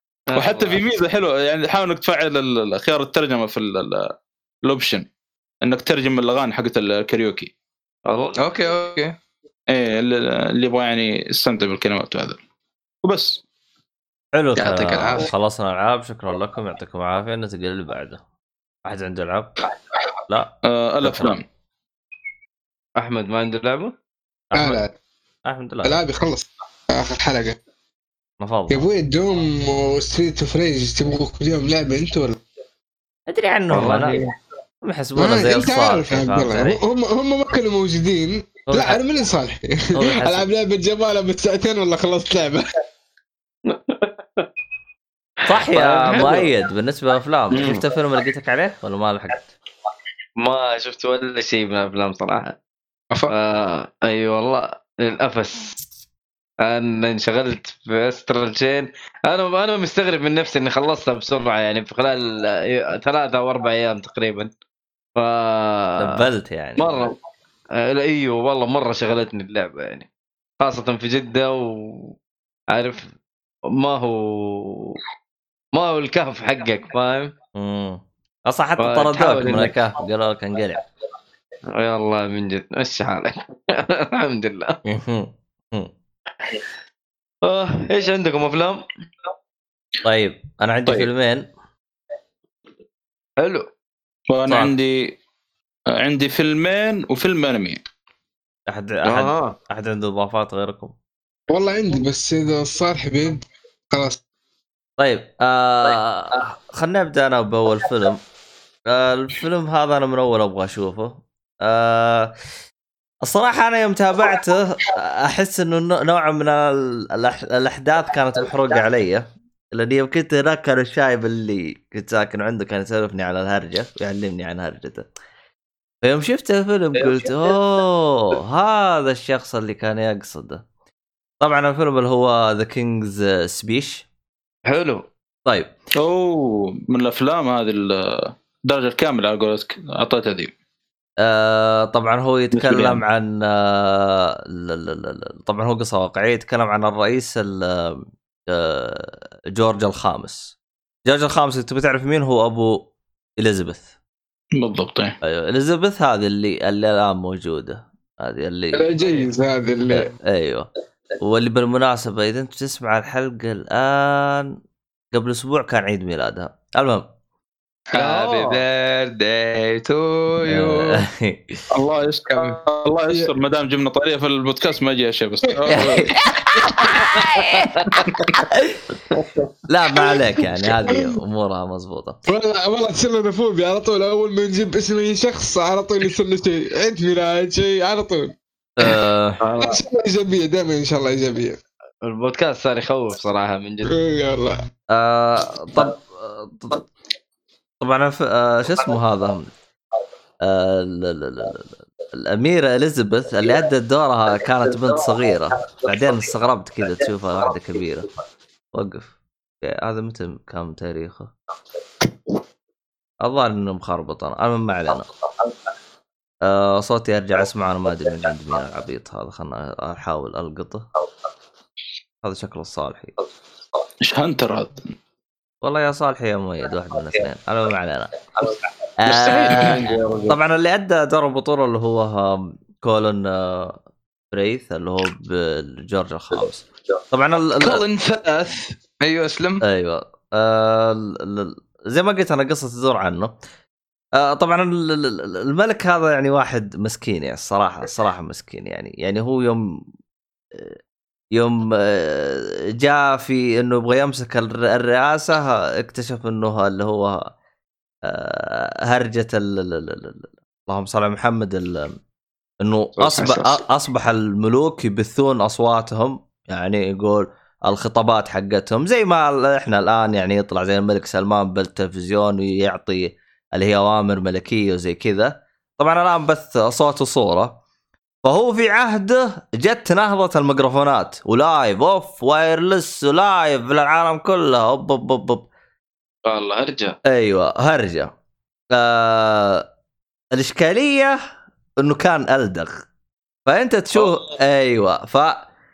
وحتى في ميزة حلوة يعني حاول إنك تفعل خيار الترجمة في ال- ال- الاوبشن إنك ترجم الأغاني حقت الكاريوكي. أوكي أوكي. إيه اللي يبغى يعني يستمتع بالكلمات وهذا. وبس. حلو يعطيك العافية. خلصنا العاب شكرا لكم يعطيكم العافية. ننتقل اللي بعده. واحد عنده ألعاب؟ لا. آه الافلام أحمد ما عنده لعبه؟ لا احمد لا. أحمد لا. ألعاب يخلص. آخر حلقة. يا نفضل أبوي دوم وستريت أوف ريج تبغوا كل يوم لعبة أنت ولا؟ أدري عنهم والله أنا هم يحسبونها زي أنت عارف يا هم هم ما كانوا موجودين. لا أنا ماني صالح. ألعب لعبة جمال بساعتين ولا خلصت لعبة؟ صح يا طيب،. مؤيد. بالنسبة للافلام. شفت الفيلم اللي قلت لك عليه ولا ما لحقت؟ ما شفت ولا شيء من الافلام صراحة. أف- آه أي والله للافس أنا انشغلت في استرال تشين أنا أنا مستغرب من نفسي إني خلصتها بسرعة يعني في خلال آه، ثلاثة أو أربع أيام تقريبا. ف نبلت يعني. مرة آه، إيوه والله مرة شغلتني اللعبة يعني. خاصة في جدة وعارف ما هو ما هو الكهف حقك فاهم؟ امم أصلا حتى طردوك من الكهف قالوا لك انقلع. يلا من جد مشي حالك. الحمد لله. آه إيش عندكم أفلام؟ طيب أنا عندي طيب. فيلمين حلو وأنا صح. عندي عندي فيلمين وفيلم أنمي أحد أحد آه. أحد عنده إضافات غيركم؟ والله عندي بس إذا صار حبيب خلاص طيب آه خلينا نبدأ أنا بأول فيلم آه الفيلم هذا أنا من أول أبغى أشوفه آه الصراحة أنا يوم تابعته أحس إنه نوع- من ال- الأح- الأحداث كانت محروقة علي. لأني يوم كنت هناك كان الشايب اللي كنت ساكن عنده كان يسولفني على الهرجة ويعلمني عن هرجته. فيوم شفت الفيلم قلت أوه هذا الشخص اللي كان يقصده. طبعا الفيلم اللي هو ذا كينجز سبيش حلو. طيب. أوه من الأفلام هذه الدرجة الكاملة على قولتك أعطيتها ذي. آه طبعا هو يتكلم عن آه. طبعا هو قصة واقعية يتكلم عن الرئيس ال- آه جورج الخامس. جورج الخامس إذا تبي تعرف مين هو أبو إليزابيث. بالضبط إيه. أيوه إليزابيث هذه اللي اللي الآن موجودة. هذه اللي العجيز هذا اللي. أيوه. واللي بالمناسبة إذا أنت تسمع الحلقة الآن قبل أسبوع كان عيد ميلادها. المهم هابي بيرثداي تو يو الله يستر الله يستر ما دام جبنا طاريه في البودكاست ما يجي شيء بس. لا ما عليك يعني هذه أمورها مضبوطة. والله والله تصير لنا فوبيا على طول أول ما نجيب اسم أي شخص على طول يصير له شيء. عيد ميلاد شيء على طول. آه. إن شاء الله إيجابية دائما إن شاء الله إيجابية. البودكاست صار يخوف صراحة من جد. إيه، يلا. طب آه، طب- طبعا ف- آه شو اسمه هذا؟ آه ال- ال- ال- ال- الأميرة إليزابيث اللي أدت دورها كانت بنت صغيرة. بعدين استغربت كذا تشوفها واحدة كبيرة. وقف. هذا متى كان تاريخه؟ الظاهر إنه مخربط أنا المهم ما علينا. آه صوتي أرجع اسمع أنا ما أدري من عند مين العبيط هذا. خلنا أحاول ألقطه. هذا شكله الصالحي. إيش هنتر هذا؟ والله يا صالح يا مؤيد واحد من الاثنين أنا ما علينا. آه طبعا اللي أدى دور البطوله اللي هو كولن آه، بريث اللي هو بجورج الخامس. طبعا ال- كولن فاث أيوه أسلم. أيوه. آه ال- ال- زي ما قلت أنا قصة تدور عنه. آه طبعا ال- ال- ال- الملك هذا يعني واحد مسكين يعني الصراحة الصراحة مسكين يعني. يعني هو يوم يوم آه، جاء في إنه يبغى يمسك الر- الرئاسة اكتشف إنه اللي هو آه، هرجة ال- ال- ال- ال- اللهم صل على محمد إنه أصبح أصبح الملوك يبثون أصواتهم يعني يقول الخطابات حقتهم زي ما إحنا الآن يعني يطلع زي الملك سلمان بالتلفزيون ويعطي اللي هي أوامر ملكية وزي كذا. طبعا الآن بث صوت وصورة. فهو في عهده جت نهضة الميكروفونات ولايف أوف وايرلس ولايف للعالم كله أوب أوب أوب, أوب. والله ارجع أيوه هرجة. آه الإشكالية إنه كان ألدغ. فأنت تشوف أيوه ف